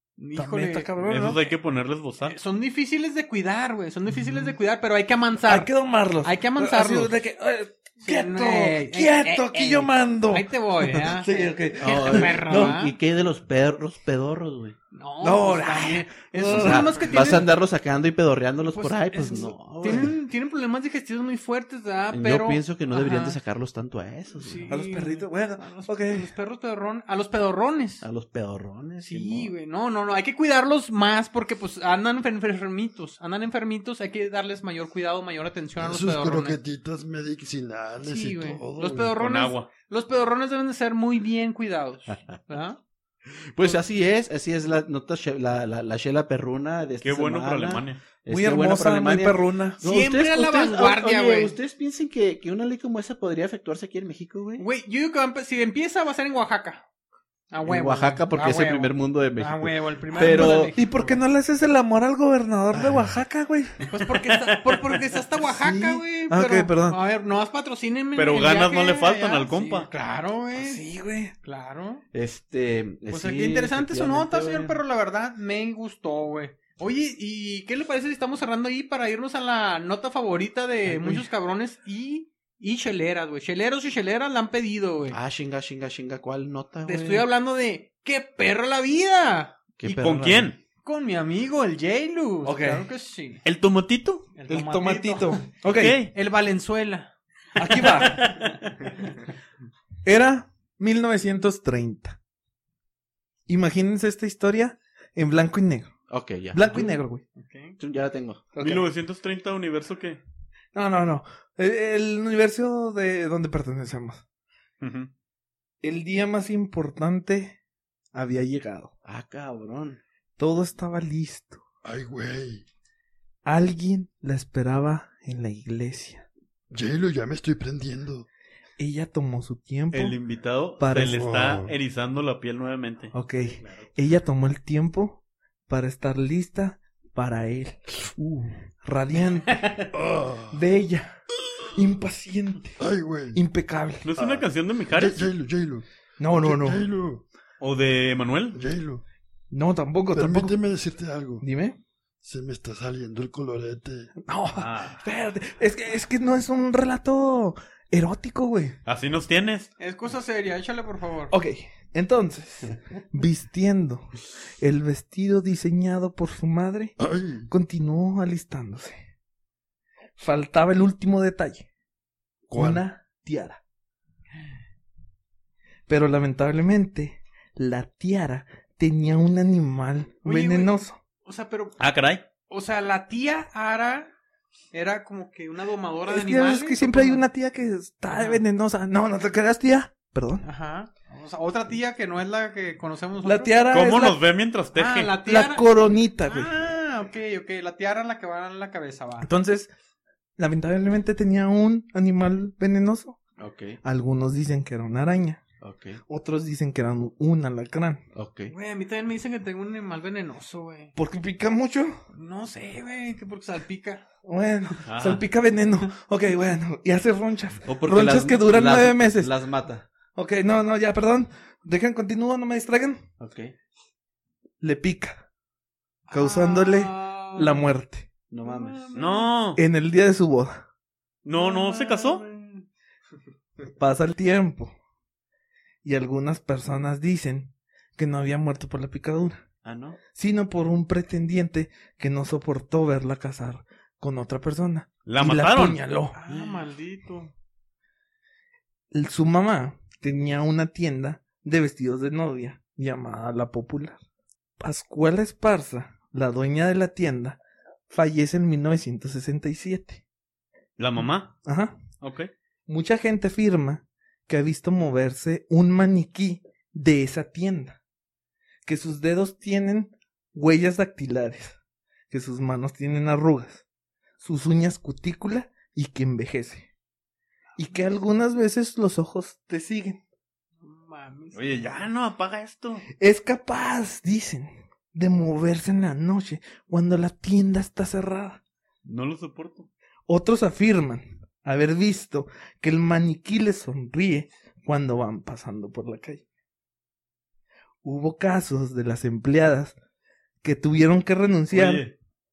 Híjole. eh, También está cabrón, ¿no? Esos hay que ponerles bozal. Son difíciles de cuidar, güey. Son difíciles de cuidar, pero hay que amansar. Hay que domarlos. Hay que amansarlos. Así de que, eh, quieto, Ey, quieto, ey, aquí ey. yo mando. eh, Ahí te voy, ¿eh? Sí, ok. Qué Ay, perro, no, ¿ah? ¿Y qué de los perros pedorros, güey? No, No, pues, ay. también. Esos O son sea, unos que vas a tienen, andarlos sacando y pedorreándolos Pues, por ahí, pues esos no. güey. tienen, tienen problemas digestivos muy fuertes, ¿verdad? Pero... Yo pienso que no deberían de Ajá. sacarlos tanto a esos, Sí. güey. A los perritos, bueno, A los, ok. a los perros pedorrón, a los pedorrones. a los pedorrones. Sí, Simón. güey, no, no, no, hay que cuidarlos más porque pues andan enfer- enfermitos, andan enfermitos, hay que darles mayor cuidado, mayor atención a los Sus pedorrones. croquetitas medicinales Sí, y güey. todo. Los güey. Con pedorrones, agua. los pedorrones deben de ser muy bien cuidados, ¿verdad? Pues así es, así es la nota, she- la, la, la Shela perruna de esta Qué bueno para semana. Alemania. Es Muy que bueno hermosa, para muy Alemania. perruna. No, Siempre a la vanguardia, oye, güey. ¿Ustedes piensan que, que una ley como esa podría efectuarse aquí en México, güey? Güey, yo digo que va a empe- si empieza va a ser en Oaxaca. A en huevo, Oaxaca güey. porque A es el huevo. primer mundo de Ah, México. A huevo, el primer Pero- mundo de México, ¿Y por qué no le haces el amor al gobernador Ah. de Oaxaca, güey? güey. Pues porque está, por- porque está hasta Oaxaca, Sí. güey. Ah, ok, pero, perdón. A ver, no más patrocínenme. Pero el ganas viaje no le faltan allá. al compa. Sí, claro, güey. Pues Sí, güey. Claro. Este, Pues Ah, sí, qué interesante su nota, efectivamente, señor güey. Pero La verdad, me gustó, güey. Oye, ¿y qué le parece si estamos cerrando ahí para irnos a la nota favorita de Ay, güey. muchos cabrones y, y cheleras, güey? Cheleros y cheleras la han pedido, güey. Ah, chinga, chinga, chinga, ¿cuál nota, Te güey? estoy hablando de ¡Qué perra la vida! Qué ¿Y perra con la vida. quién? Con mi amigo, el J-Luz. Ok. Claro que sí. ¿El tomotito? El tomatito. Ok. El Valenzuela. Aquí va. Era 1930. Imagínense esta historia en blanco y negro. Ok, ya. Blanco y negro, güey. Ya la tengo. Ok. 1930 universo qué? No, no, no. El, el universo de donde pertenecemos. Ujú. El día más importante había llegado. Ah, cabrón. Todo estaba listo. Ay, güey. Alguien la esperaba en la iglesia. J-Lo, ya me estoy prendiendo. Ella tomó su tiempo. El invitado Para- se le está Wow. erizando la piel nuevamente. Ok. Ella tomó el tiempo para estar lista para él. Uh, radiante, Ah. bella, impaciente, Ay, güey. impecable. ¿No es una canción de Mijares? J-Lo, J-Lo. No, no, no. J-Lo, ¿O de Emanuel? J-Lo. No, tampoco, tampoco. Permíteme decirte algo. Dime. Se me está saliendo el colorete. No, Ah, espérate. Es que, es que no es un relato erótico, güey. así nos tienes. Es cosa seria, échale por favor. Ok, entonces, vistiendo el vestido diseñado por su madre, Ay, continuó alistándose. Faltaba el último detalle. ¿Cuál? Una tiara. Pero lamentablemente, la tiara tenía un animal Oye, güey. venenoso. O sea, pero, Ah, caray. o sea, la tía Ara era como que una domadora de Es que, ya animales. ves que siempre hay ¿o cómo? una tía que está Ajá. venenosa. No, no te creas, tía. Perdón. Ajá. O sea, otra tía que no es la que conocemos nosotros. La tiara ¿Cómo es la- nos ve mientras Ah, teje? la la, tiara. coronita, güey. ah, ok, ok. La tiara es la que va en la cabeza, va. Entonces, lamentablemente tenía un animal venenoso. Ok, Algunos dicen que era una araña, ok, otros dicen que era un- un alacrán. ok. Güey, a mí también me dicen que tengo un animal venenoso, güey. ¿Por qué pica mucho? No sé, güey, que porque salpica. Bueno, Ah. salpica veneno. Ok, bueno, y hace ronchas. O Ronchas que duran nueve meses. Las mata. Ok, no, no, ya, perdón. Dejen, continúo, no me distraigan. Ok. Le pica, causándole Ah, la muerte No mames. No, en el día de su boda. no, no, se casó. mames. Pasa el tiempo. Y algunas personas dicen que no había muerto por la picadura. Ah, ¿no? sino por un pretendiente que no soportó verla casar con otra persona. La y La mataron. apuñaló. Ah, maldito. El- Su mamá tenía una tienda de vestidos de novia llamada La Popular. Pascual Esparza, la dueña de la tienda, fallece en 1967. La mamá. Ajá. Ok. Mucha gente afirma que ha visto moverse un maniquí de esa tienda, que sus dedos tienen huellas dactilares, que sus manos tienen arrugas, sus uñas cutícula y que envejece, y que algunas veces los ojos te siguen. No mames. Oye, ya no, apaga esto. Es capaz, dicen, de moverse en la noche cuando la tienda está cerrada. No lo soporto. Otros afirman haber visto que el maniquí les sonríe cuando van pasando por la calle. Hubo casos de las empleadas que tuvieron que renunciar. Oye,